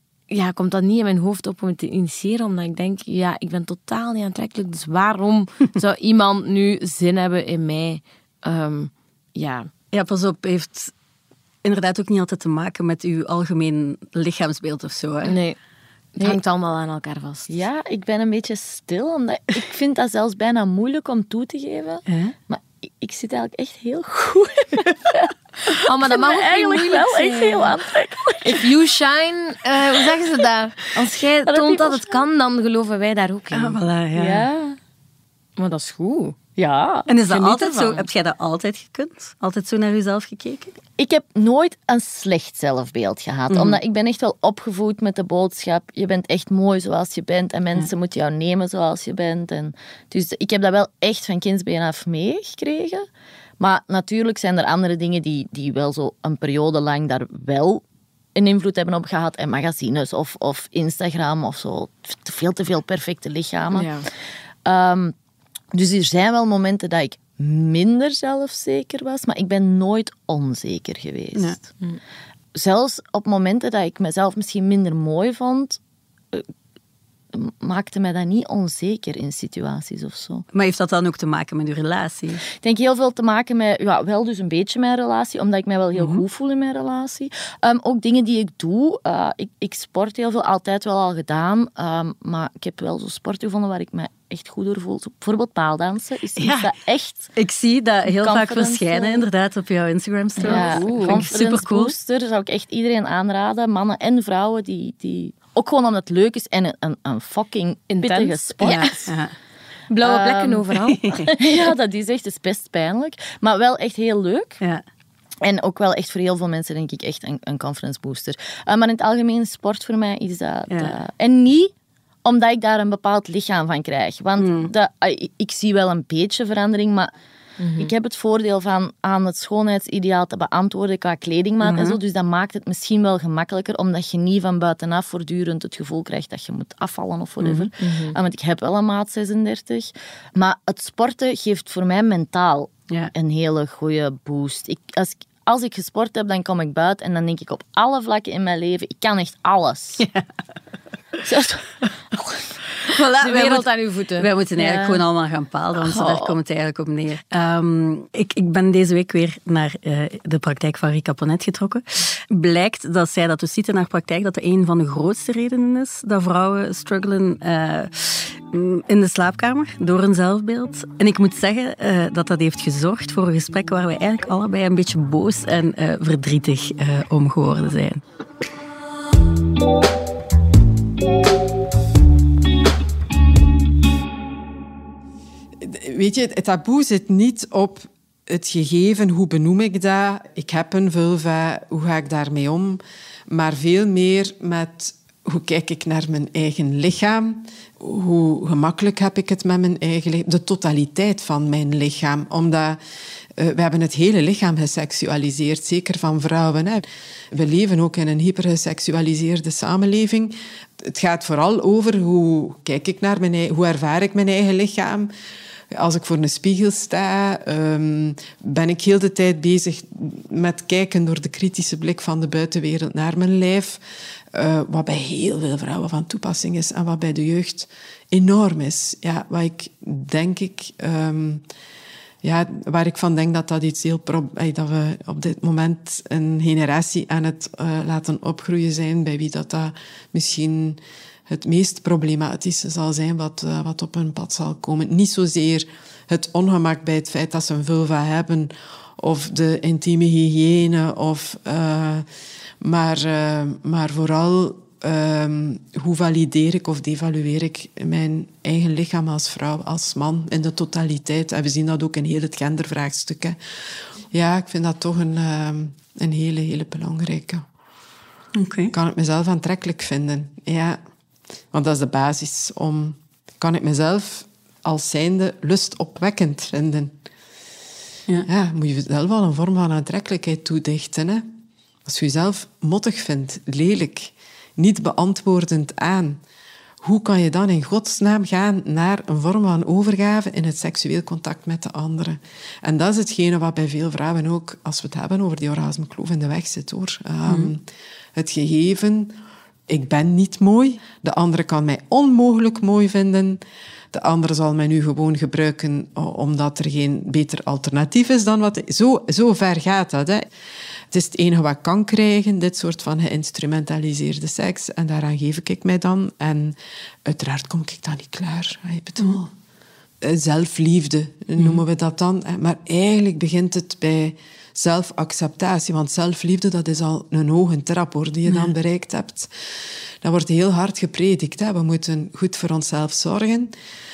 ja, komt dat niet in mijn hoofd op om het te initiëren, omdat ik denk, ja, ik ben totaal niet aantrekkelijk, dus waarom zou iemand nu zin hebben in mij? Um, ja. ja, pas op, heeft inderdaad ook niet altijd te maken met uw algemeen lichaamsbeeld of zo. Hè? Nee. Het hangt allemaal aan elkaar vast. Ja, ik ben een beetje stil, omdat ik vind dat zelfs bijna moeilijk om toe te geven. Maar ik, ik zit eigenlijk echt heel goed. Oh, maar dat mag ook eigenlijk wel echt heel aantrekkelijk. If you shine, eh, hoe zeggen ze dat? Als jij toont dat het kan, dan geloven wij daar ook in. Ah, voilà, ja. Ja. Maar dat is goed. Ja. En is dat altijd ervan. zo? Heb jij dat altijd gekund? Altijd zo naar jezelf gekeken? Ik heb nooit een slecht zelfbeeld gehad. Omdat ik ben echt wel opgevoed met de boodschap... Je bent echt mooi zoals je bent. En mensen moeten jou nemen zoals je bent. En, dus ik heb dat wel echt van kindsbeen af meegekregen. Maar natuurlijk zijn er andere dingen die, die wel zo een periode lang daar wel een invloed hebben op gehad. En magazines of, of Instagram of zo. Veel te veel perfecte lichamen. Ja. Ehm, dus er zijn wel momenten dat ik minder zelfzeker was, maar ik ben nooit onzeker geweest. Zelfs op momenten dat ik mezelf misschien minder mooi vond, eh, maakte mij dat niet onzeker in situaties of zo. Maar heeft dat dan ook te maken met uw relatie? Ik denk heel veel te maken met, ja, wel dus een beetje mijn relatie, omdat ik mij wel heel goed voel in mijn relatie. Ehm, ook dingen die ik doe. eh, ik, ik sport heel veel, altijd wel al gedaan. ehm, maar ik heb wel zo sport gevonden waar ik me echt goed door voel. Zo bijvoorbeeld paaldansen is Ja. dat echt... Ik zie dat heel vaak verschijnen, inderdaad, op jouw Instagram-stories. Ja, Vind ik confidence super cool. booster zou ik echt iedereen aanraden. Mannen en vrouwen die... die ook gewoon omdat het leuk is en een, een, een fucking Intens. pittige sport. Ja, ja. Blauwe Ehm, plekken overal. ja, dat is echt is best pijnlijk. Maar wel echt heel leuk. ja. En ook wel echt voor heel veel mensen denk ik echt een, een confidence booster. Uh, maar in het algemeen, sport voor mij is dat... Ja. dat- en niet omdat ik daar een bepaald lichaam van krijg. Want Hmm. dat, ik, ik zie wel een beetje verandering, maar Mhm. ik heb het voordeel van aan het schoonheidsideaal te beantwoorden qua kledingmaat Mhm. en zo. Dus dat maakt het misschien wel gemakkelijker, omdat je niet van buitenaf voortdurend het gevoel krijgt dat je moet afvallen of whatever. Mhm. Ah, want ik heb wel een maat 36. Maar het sporten geeft voor mij mentaal een hele goede boost. Ik, als, ik, als ik gesport heb, dan kom ik buiten en dan denk ik op alle vlakken in mijn leven, ik kan echt alles. Zelfs- Voilà, De wij wereld moeten- aan uw voeten. Wij moeten eigenlijk Ja. gewoon allemaal gaan paaldansen. Oh. Daar komt het eigenlijk op neer. Ehm, ik, ik ben deze week weer naar eh, de praktijk van Rika Ponet getrokken. Blijkt dat zij dat dus ziet in haar praktijk, dat dat een van de grootste redenen is dat vrouwen struggelen eh, in de slaapkamer door hun zelfbeeld. En ik moet zeggen eh, dat dat heeft gezorgd voor een gesprek waar we eigenlijk allebei een beetje boos en verdrietig om geworden zijn. Weet je, het taboe zit niet op het gegeven, hoe benoem ik dat? Ik heb een vulva, hoe ga ik daarmee om? Maar veel meer met hoe kijk ik naar mijn eigen lichaam? Hoe gemakkelijk heb ik het met mijn eigen lichaam? De totaliteit van mijn lichaam. Omdat eh, we hebben het hele lichaam geseksualiseerd, zeker van vrouwen. We leven ook in een hypergeseksualiseerde samenleving. Het gaat vooral over hoe kijk ik naar mijn hoe ervaar ik mijn eigen lichaam. Als ik voor een spiegel sta, ehm, ben ik heel de tijd bezig met kijken door de kritische blik van de buitenwereld naar mijn lijf. Eh, wat bij heel veel vrouwen van toepassing is en wat bij de jeugd enorm is. Ja, wat ik denk ik. ehm, ja, waar ik van denk dat dat iets heel dat we op dit moment een generatie aan het eh, laten opgroeien zijn, bij wie dat, dat misschien het meest problematische zal zijn wat, eh, wat op hun pad zal komen. Niet zozeer het ongemak bij het feit dat ze een vulva hebben, of de intieme hygiëne, of, eh, maar, eh, maar vooral ehm, hoe valideer ik of devalueer ik mijn eigen lichaam als vrouw, als man, in de totaliteit. En we zien dat ook in heel het gendervraagstuk. Hè. Ja, ik vind dat toch een, ehm, een hele, hele belangrijke. Oké. Kan ik mezelf aantrekkelijk vinden? Ja, want dat is de basis om... Kan ik mezelf als zijnde lustopwekkend vinden? Ja. Ja, moet je zelf wel een vorm van aantrekkelijkheid toedichten. Hè? Als je jezelf mottig vindt, lelijk, niet beantwoordend aan, hoe kan je dan in godsnaam gaan naar een vorm van overgave in het seksueel contact met de anderen? En dat is hetgene wat bij veel vrouwen ook, als we het hebben over die orgasmekloof, in de weg zit. hoor. Ehm, Het gegeven, ik ben niet mooi, de andere kan mij onmogelijk mooi vinden. De andere zal mij nu gewoon gebruiken omdat er geen beter alternatief is dan wat... Zo, zo ver gaat dat. Hè. Het is het enige wat ik kan krijgen, dit soort van geïnstrumentaliseerde seks. En daaraan geef ik mij dan. En uiteraard kom ik dan niet klaar. Ik bedoel, zelfliefde noemen we dat dan. Maar eigenlijk begint het bij zelfacceptatie. Want zelfliefde, dat is al een hoge trap hoor, die je dan bereikt hebt. Dat wordt heel hard gepredikt. Hè. We moeten goed voor onszelf zorgen.